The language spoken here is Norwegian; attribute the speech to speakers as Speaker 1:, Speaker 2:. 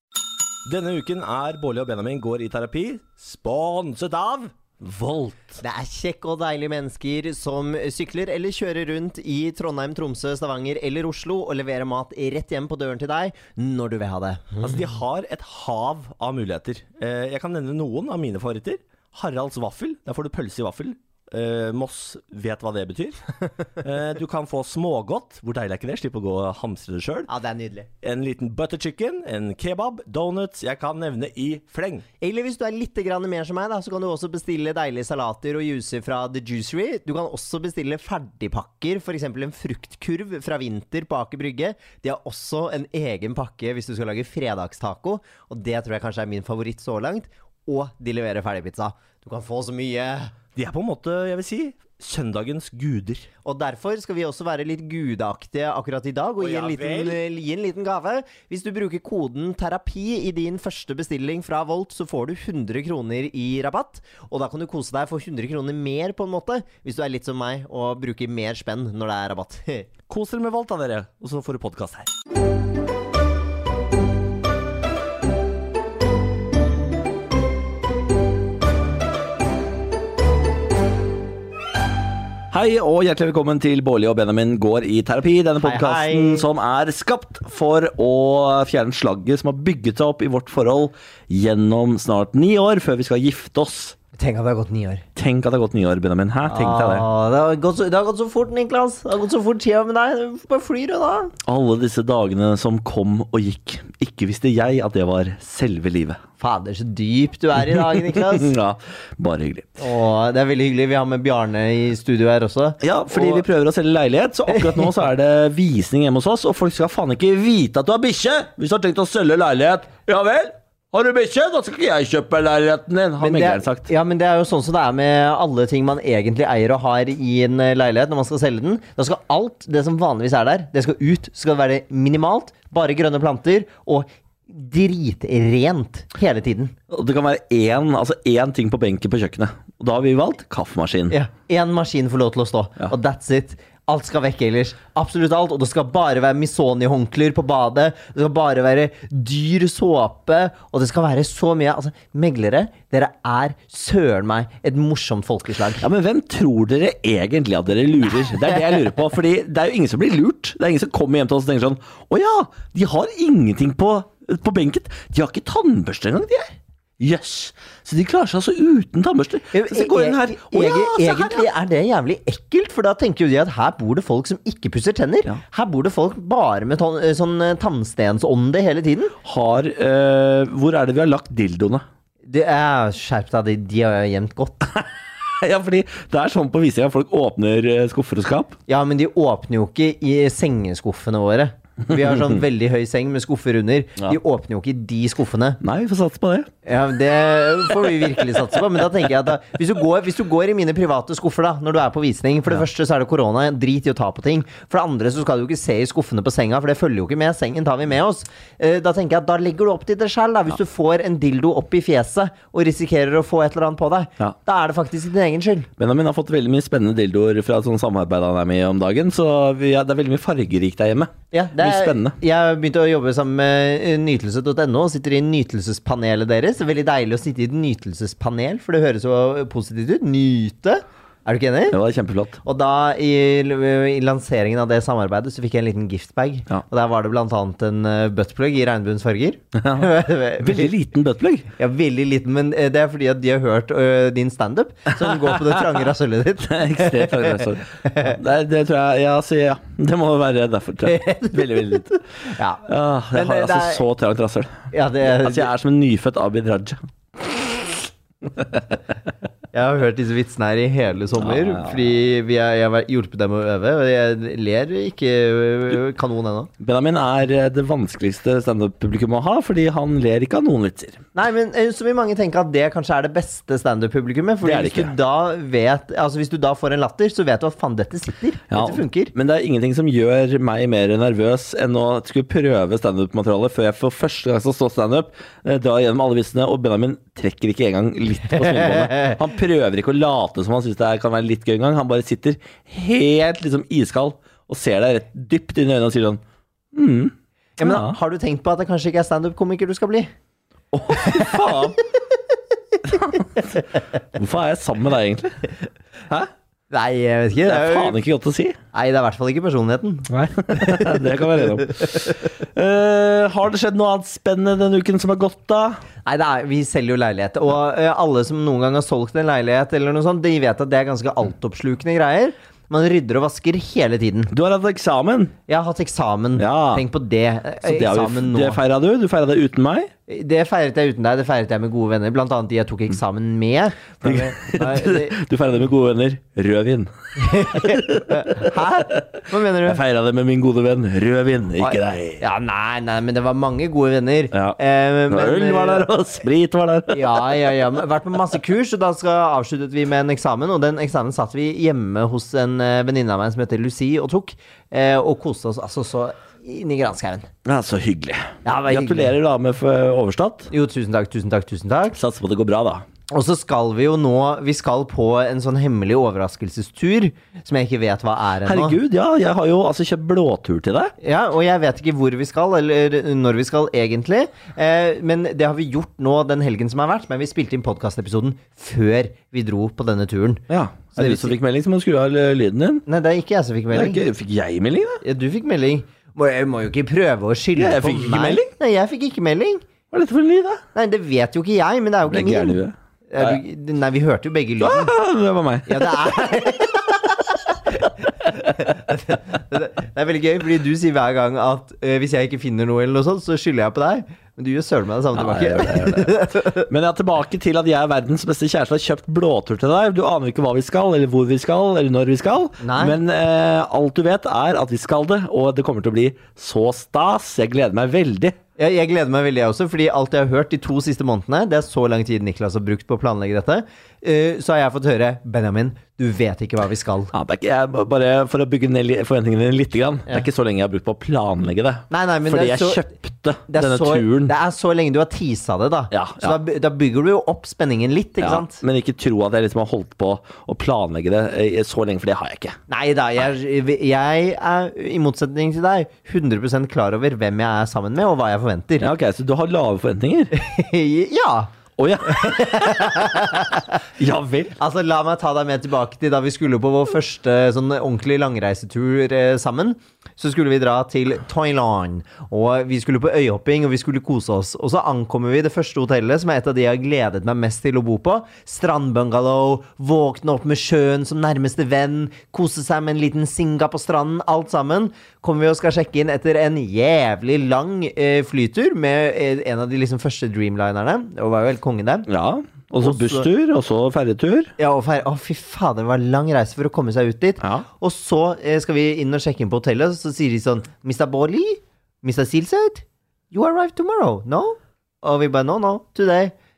Speaker 1: Denne uken er Bårli og Benjamin går i terapi, sponset av Volt.
Speaker 2: Det er kjekke og deilige mennesker som sykler eller kjører rundt i Trondheim, Tromsø, Stavanger eller Oslo og leverer mat rett hjem på døren til deg når du vil ha det.
Speaker 1: Altså, de har et hav av muligheter. Eh, jeg kan nevne noen av mine favoritter. Haralds vaffel. Der får du pølse i vaffel. Eh, Moss vet hva det betyr. Eh, du kan få smågodt. Hvor deilig er ikke det? Slipp å gå og hamstre det sjøl.
Speaker 2: Ja, det er nydelig.
Speaker 1: En liten butter chicken, en kebab, donuts. Jeg kan nevne i fleng.
Speaker 2: Eller hvis du er litt grann mer som meg, da, så kan du også bestille deilige salater og juicer fra The Juicery. Du kan også bestille ferdigpakker, f.eks. en fruktkurv fra Vinter på Aker Brygge. De har også en egen pakke hvis du skal lage fredagstaco, og det tror jeg kanskje er min favoritt så langt. Og de leverer ferdigpizza. Du kan få så mye!
Speaker 1: De er på en måte, jeg vil si, søndagens guder.
Speaker 2: Og derfor skal vi også være litt gudeaktige akkurat i dag og
Speaker 1: Å,
Speaker 2: gi, en
Speaker 1: ja
Speaker 2: liten, eh, gi en liten gave. Hvis du bruker koden terapi i din første bestilling fra Volt, så får du 100 kroner i rabatt. Og da kan du kose deg for 100 kroner mer, på en måte, hvis du er litt som meg og bruker mer spenn når det er rabatt.
Speaker 1: Kos dere med Volt, da, dere. Og så får du podkast her. Hei og hjertelig velkommen til Bårli og Benjamin går i terapi. Denne
Speaker 2: Hei,
Speaker 1: podkasten
Speaker 2: hei.
Speaker 1: som er skapt for å fjerne slagget som har bygget seg opp i vårt forhold gjennom snart ni år, før vi skal gifte oss.
Speaker 2: Tenk at det har gått ni år.
Speaker 1: Tenk at det har gått ni år, Benjamin. Hæ? Tenk deg det.
Speaker 2: Ah, det, har gått så, det har gått så fort, Niklas. Det har gått så fort tida med deg. Bare flyr du da?
Speaker 1: Alle disse dagene som kom og gikk. Ikke visste jeg at det var selve livet.
Speaker 2: Fader, så dyp du er i dag, Niklas.
Speaker 1: Ja, bare hyggelig.
Speaker 2: Åh, det er veldig hyggelig. Vi har med Bjarne i studio her også.
Speaker 1: Ja, fordi
Speaker 2: Og-
Speaker 1: vi prøver å selge leilighet, så akkurat nå så er det visning hjemme hos oss, og folk skal faen ikke vite at du har bikkje hvis du har tenkt å selge leilighet. Ja vel? Har du bikkje? Da skal ikke jeg kjøpe leiligheten din, har
Speaker 2: Men det,
Speaker 1: megleren
Speaker 2: er,
Speaker 1: sagt.
Speaker 2: ja, men det er jo sånn som det er med alle ting man egentlig eier og har i en eh, leilighet når man skal selge den. Da skal alt det som vanligvis er der, det skal ut. Så skal det være minimalt, bare grønne planter og dritrent hele tiden.
Speaker 1: Og det kan være én, altså én ting på benken på kjøkkenet. Og da har vi valgt kaffemaskin.
Speaker 2: Ja. Én maskin får lov til å stå,
Speaker 1: Ja.
Speaker 2: og that's it. Alt skal vekk ellers. Absolutt alt. Og det skal bare være Misoni-håndklær på badet. Det skal bare være dyr såpe. Og det skal være så mye Altså, meglere, dere er søren meg et morsomt folkeslag.
Speaker 1: Ja, Men hvem tror dere egentlig at dere lurer? Det er det jeg lurer på. Fordi det er jo ingen som blir lurt. Det er ingen som kommer hjem til oss og tenker sånn Å ja, de har ingenting på, på benken. De har ikke tannbørste engang, de her. Jøss. Så de klarer seg altså uten tannbørster. Så de går inn her. Å ja,
Speaker 2: Ege-
Speaker 1: se her,
Speaker 2: egentlig
Speaker 1: ja.
Speaker 2: er det jævlig ekkelt, for da tenker jo de at her bor det folk som ikke pusser tenner.
Speaker 1: Ja.
Speaker 2: Her bor det folk bare med ton- sånn eh, tannstensånde hele tiden.
Speaker 1: Har eh, Hvor er det vi har lagt dildoene?
Speaker 2: Det er Skjerp deg, de, de har jeg gjemt godt.
Speaker 1: Ja, fordi det er sånn på visninga at folk åpner eh, skuffer og skap.
Speaker 2: Ja, men de åpner jo ikke i sengeskuffene våre. Vi har sånn veldig høy seng med skuffer under. De åpner jo ikke de skuffene.
Speaker 1: Nei, vi får satse på det.
Speaker 2: Ja, men Det får vi virkelig satse på. Men da tenker jeg at da, hvis, du går, hvis du går i mine private skuffer da når du er på visning For det første så er det korona, drit i å ta på ting. For det andre så skal du jo ikke se i skuffene på senga, for det følger jo ikke med. Sengen tar vi med oss. Eh, Da tenker jeg at da legger du opp til det selv da. Hvis du får en dildo opp i fjeset og risikerer å få et eller annet på deg,
Speaker 1: Ja.
Speaker 2: da er det faktisk din egen skyld.
Speaker 1: Benjamin har fått veldig mye spennende dildoer fra et sånt samarbeid han er med i om dagen. Så vi, ja, det er veldig mye fargerikt der hjemme.
Speaker 2: Ja, det
Speaker 1: mye
Speaker 2: er,
Speaker 1: spennende.
Speaker 2: jeg har begynt å jobbe sammen med eh, nytelse.no og sitter i nytelsespanelet deres. Det er Veldig deilig å sitte i et nytelsespanel, for det høres jo positivt ut. Nyte. Er du ikke enig?
Speaker 1: Det var kjempeflott.
Speaker 2: Og da, i, i lanseringen av det samarbeidet, så fikk jeg en liten giftbag.
Speaker 1: Ja.
Speaker 2: Og der var det blant annet en eh, buttplug i regnbuens farger. veldig,
Speaker 1: Veldig liten buttplug.
Speaker 2: ja, veldig liten, men eh, det er fordi at de har hørt eh, din standup, som går på det trange rasshølet ditt.
Speaker 1: Ekstremt fragmentar. Det, er- det tror jeg Ja, sier ja. Det må være derfor, tror jeg. Veldig, veldig lite.
Speaker 2: Ja,
Speaker 1: Ah, jeg
Speaker 2: Men eh,
Speaker 1: har
Speaker 2: det- det
Speaker 1: altså
Speaker 2: er-
Speaker 1: så Altså, trangt rasshøl.
Speaker 2: ja, det,
Speaker 1: Altså, jeg er som en nyfødt Abid Raja.
Speaker 2: ja, Jeg har hørt disse vitsene her i hele sommer, fordi vi er, jeg har vært- hjulpet dem å øve. Og jeg ler ikke øh, kanon ennå.
Speaker 1: Benjamin er eh, det vanskeligste standup-publikum å ha, fordi han ler ikke av noen vitser.
Speaker 2: Nei, men eh, så vil mange tenke at det kanskje er det beste standup-publikummet. For
Speaker 1: Det er det
Speaker 2: hvis, du
Speaker 1: ikke.
Speaker 2: da vet- altså hvis du da får en latter, så vet du at faen, dette sitter.
Speaker 1: Ja,
Speaker 2: Dette funker.
Speaker 1: Men det er ingenting som gjør meg mer nervøs enn å skulle prøve standup-materialet før jeg for første gang skal stå standup, eh, dra gjennom alle vitsene, og Benjamin trekker ikke engang litt på smilebåndet. Han prøver ikke å late som han syns det er, kan være litt gøy engang. Han bare sitter helt liksom iskald og ser deg rett dypt inn i øynene og sier sånn
Speaker 2: Ja, men
Speaker 1: Ja.
Speaker 2: da, har du tenkt på at det kanskje ikke er standup-komiker du skal bli?
Speaker 1: Å, fy faen! Hvorfor er jeg sammen med deg, egentlig? Hæ?
Speaker 2: Nei, jeg vet ikke.
Speaker 1: Det er faen ikke godt å si.
Speaker 2: Nei, det er i hvert fall ikke personligheten.
Speaker 1: Nei, det kan være enig om. Eh, har det skjedd noe annet spennende denne uken som har gått, da?
Speaker 2: Nei, det er, vi selger jo leilighet. Og eh, alle som noen gang har solgt en leilighet, eller noe sånt, de vet at det er ganske altoppslukende greier. Man rydder og vasker hele tiden.
Speaker 1: Du har hatt eksamen,
Speaker 2: Jeg har hatt eksamen.
Speaker 1: Ja.
Speaker 2: Tenk på det. eh,
Speaker 1: så det, har vi-
Speaker 2: eksamen nå.
Speaker 1: det feira du. Du feira det uten meg.
Speaker 2: Det feiret jeg uten deg, det feiret jeg med gode venner. Blant annet de jeg tok
Speaker 1: Mm.
Speaker 2: eksamen med. For det- Nei, det-
Speaker 1: Du feira det med gode venner. Rødvin.
Speaker 2: Hæ? Hva mener
Speaker 1: Jeg
Speaker 2: du?
Speaker 1: feira det med min gode venn. Rødvin, ikke deg.
Speaker 2: Ja, nei, nei, men det var mange gode venner.
Speaker 1: Ja.
Speaker 2: Eh, men- eh,
Speaker 1: Øl var der, og sprit var der.
Speaker 2: Ja, ja, ja. Men Vært på masse kurs, og da skal avsluttet vi med en eksamen. Og den eksamen satt vi hjemme hos en eh, venninne av meg som heter Lucie, og tok. eh, Og koste oss altså så inn i granskauen.
Speaker 1: Ja, så altså, hyggelig.
Speaker 2: Ja, det var hyggelig.
Speaker 1: Gratulerer da med for overstått.
Speaker 2: Jo, tusen takk, tusen takk, tusen takk.
Speaker 1: Satser på det går bra, da.
Speaker 2: Og så skal vi jo nå Vi skal på en sånn hemmelig overraskelsestur som jeg ikke vet hva er ennå.
Speaker 1: Herregud, ja. Jeg har jo altså kjøpt blåtur til deg.
Speaker 2: Ja, og jeg vet ikke hvor vi skal, eller når vi skal egentlig. Eh, men det har vi gjort nå den helgen som har vært. Men vi spilte inn podkastepisoden før vi dro på denne turen.
Speaker 1: Ja.
Speaker 2: Så
Speaker 1: Er det
Speaker 2: det vil
Speaker 1: du som fikk melding, så må du skru av l- lyden din.
Speaker 2: Nei, det er ikke jeg som fikk
Speaker 1: Det er
Speaker 2: melding.
Speaker 1: ikke, fikk jeg melding, da?
Speaker 2: Ja, du fikk melding. Må, jeg må jo ikke prøve å skylde
Speaker 1: Ja, jeg
Speaker 2: på
Speaker 1: fikk ikke
Speaker 2: meg.
Speaker 1: melding.
Speaker 2: Nei, jeg fikk ikke melding.
Speaker 1: Hva er dette for en lyd, da?
Speaker 2: Nei, det vet jo ikke jeg, men det er jo
Speaker 1: Ble
Speaker 2: ikke
Speaker 1: gæren i
Speaker 2: min.
Speaker 1: huet.
Speaker 2: Er du, nei, vi hørte jo begge lyden.
Speaker 1: Ah, Det var meg.
Speaker 2: Ja, det er Det er veldig gøy, fordi du sier hver gang at eh, hvis jeg ikke finner noe, eller noe sånt, så skylder jeg på deg. Men du gjør søren meg det samme
Speaker 1: Ja,
Speaker 2: tilbake.
Speaker 1: jeg gjør det, jeg gjør det. Men jeg er tilbake til at jeg er verdens beste kjæreste og har kjøpt blåtur til deg. Du aner ikke hva vi skal, eller hvor vi skal, eller når vi skal.
Speaker 2: Nei.
Speaker 1: Men eh, alt du vet, er at vi skal det, og det kommer til å bli så stas. Jeg gleder meg veldig.
Speaker 2: Jeg, jeg gleder meg veldig, jeg også, fordi alt jeg har hørt de to siste månedene Det er så lang tid Niklas har brukt på å planlegge dette. eh, så har jeg fått høre Benjamin, du vet ikke hva vi skal.
Speaker 1: Ja, det er ikke, jeg, bare for å bygge ned li- forventningene dine litt. Grann. Det er ikke så lenge jeg har brukt på å planlegge det.
Speaker 2: Nei, nei, men
Speaker 1: Fordi
Speaker 2: det er
Speaker 1: jeg
Speaker 2: så-
Speaker 1: kjøpte
Speaker 2: Det er,
Speaker 1: denne
Speaker 2: så,
Speaker 1: turen.
Speaker 2: det er så lenge du har teasa det, da.
Speaker 1: Ja,
Speaker 2: Så
Speaker 1: ja.
Speaker 2: da, by- da bygger du jo opp spenningen litt, ikke
Speaker 1: Ja,
Speaker 2: sant?
Speaker 1: men ikke tro at jeg liksom har holdt på å planlegge det eh, så lenge, for det har jeg ikke.
Speaker 2: Nei da, jeg, jeg er i motsetning til deg 100 klar over hvem jeg er sammen med, og hva jeg forventer.
Speaker 1: Ja, ok, Så du har lave forventninger?
Speaker 2: ja.
Speaker 1: Å ja. ja vel.
Speaker 2: Altså, La meg ta deg med tilbake til da vi skulle på vår første sånn ordentlig langreisetur eh, sammen. Så skulle vi dra til Thailand, og vi skulle på øyhopping og vi skulle kose oss. Og så ankommer vi det første hotellet, som er et av de jeg har gledet meg mest til å bo på. Strandbungalow, våkne opp med sjøen som nærmeste venn, kose seg med en liten singa på stranden, alt sammen. Kommer vi og skal sjekke inn etter en jævlig lang eh, flytur med eh, en av de liksom første dreamlinerne. Det var jo helt konge, det.
Speaker 1: Ja, og så
Speaker 2: Også-
Speaker 1: busstur, og så ferjetur.
Speaker 2: Ja, og fer- Å, fy fader, det var lang reise for å komme seg ut dit.
Speaker 1: Ja.
Speaker 2: Og så eh, skal vi inn og sjekke inn på hotellet, og så sier de sånn Mr. Borley? Mr. Silseth? You arrive tomorrow, no? Og vi bare no, no, today.